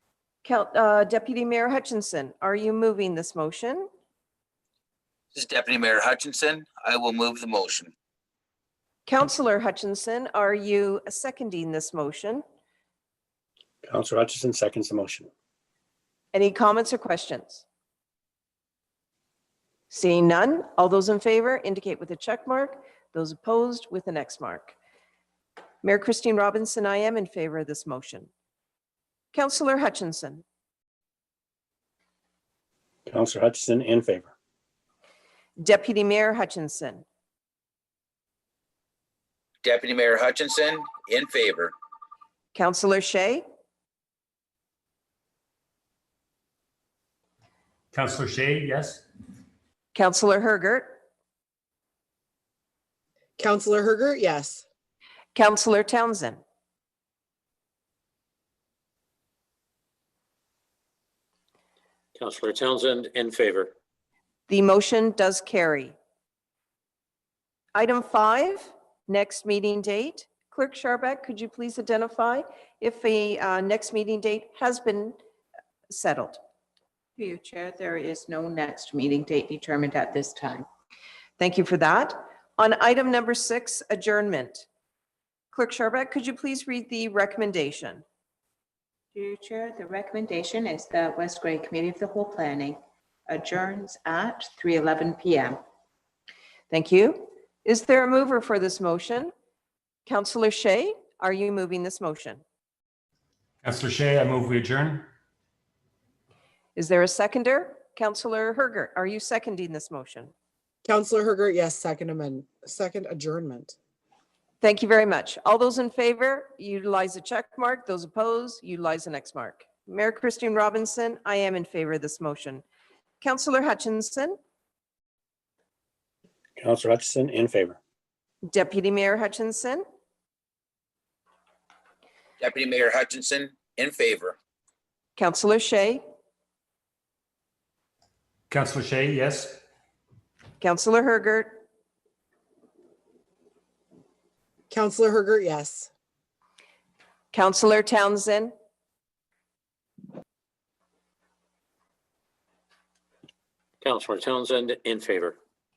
Cal- uh, Deputy Mayor Hutchinson, are you moving this motion? This is Deputy Mayor Hutchinson. I will move the motion. Counselor Hutchinson, are you seconding this motion? Counselor Hutchison seconds the motion. Any comments or questions? Seeing none, all those in favor indicate with a check mark, those opposed with an X mark. Mayor Christine Robinson, I am in favor of this motion. Counselor Hutchinson, Counselor Hutchison in favor. Deputy Mayor Hutchinson, Deputy Mayor Hutchinson, in favor. Counselor Shay, Counselor Shay, yes. Counselor Hergert, Counselor Herger, yes. Counselor Townsend. Counselor Townsend in favor. The motion does carry. Item five, next meeting date. Clerk Sharbeck, could you please identify if the uh, next meeting date has been settled? Through you, Chair, there is no next meeting date determined at this time. Thank you for that. On item number six, adjournment. Clerk Sharbeck, could you please read the recommendation? Through you, Chair, the recommendation is that West Gray Committee of the Whole Planning adjourns at 3:11 PM. Thank you. Is there a mover for this motion? Counselor Shay, are you moving this motion? Counselor Shay, I move we adjourn. Is there a seconder? Counselor Hergert, are you seconding this motion? Counselor Herger, yes, second amendment, second adjournment. Thank you very much. All those in favor, utilize a check mark. Those opposed, utilize an X mark. Mayor Christine Robinson, I am in favor of this motion. Councillor Hutchinson, Counselor Hutchison in favor. Deputy Mayor Hutchinson, Deputy Mayor Hutchinson, in favor. Councillor Shay, Counselor Shay, yes. Councillor Hergert, Counselor Herger, yes. Councillor Townsend, Counselor Townsend in favor.